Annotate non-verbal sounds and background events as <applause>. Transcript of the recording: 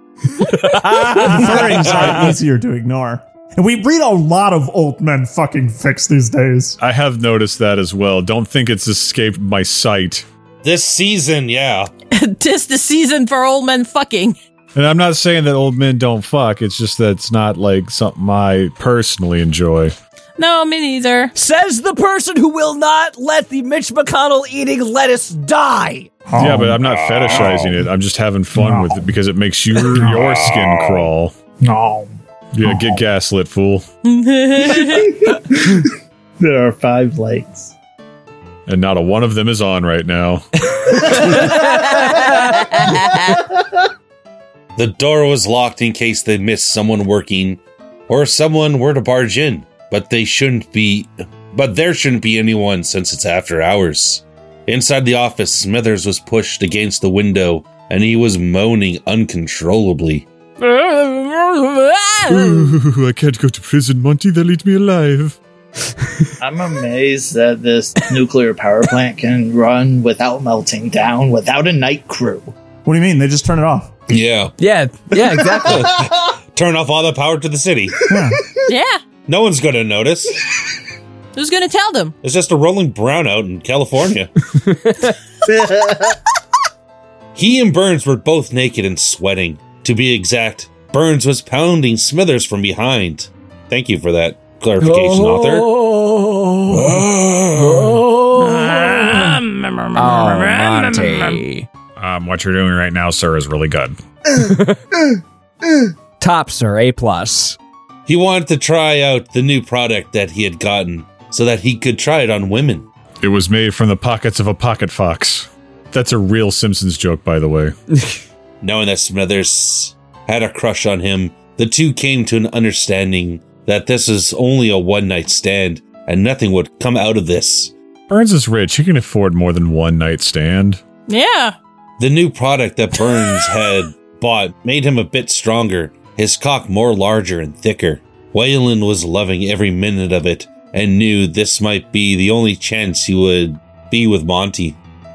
Furries are easier to ignore. And we read a lot of old men fucking fics these days. I have noticed that as well. Don't think it's escaped my sight. This season, yeah. Tis the season for old men fucking. And I'm not saying that old men don't fuck. It's just that it's not like something I personally enjoy. No, me neither. <laughs> Says the person who will not let the Mitch McConnell eating lettuce die. Oh, yeah, but I'm not fetishizing it. I'm just having fun with it because it makes your your skin crawl. No. Yeah, get gaslit, fool, There are five lights. and not a one of them is on right now. The door was locked in case they missed someone working or someone were to barge in, but they shouldn't be but there shouldn't be anyone since it's after hours. Inside the office, Smithers was pushed against the window and he was moaning uncontrollably. <laughs> Ooh, I can't go to prison, Monty. They'll eat me alive. I'm amazed that this nuclear power plant can run without melting down, without a night <laughs> crew. What do you mean? They just turn it off. Yeah. Yeah, yeah, exactly. Turn off all the power to the city. <laughs> Yeah. No one's gonna notice. Who's gonna tell them? It's just a rolling brownout in California. he and Burns were both naked and sweating. To be exact, Burns was pounding Smithers from behind. Thank you for that Oh. clarification, author. Oh, Um, what you're doing right now, sir, is really good. Top sir, A plus. He wanted to try out the new product that he had gotten so that he could try it on women. It was made from the pockets of a pocket fox. That's a real Simpsons joke, by the way. Knowing that Smithers had a crush on him, the two came to an understanding that this is only a one night stand and nothing would come out of this. Burns is rich. He can afford more than one night stand. Yeah. The new product that <laughs> Burns had bought made him a bit stronger, his cock more larger and thicker. Wayland was loving every minute of it and knew this might be the only chance he would be with Monty.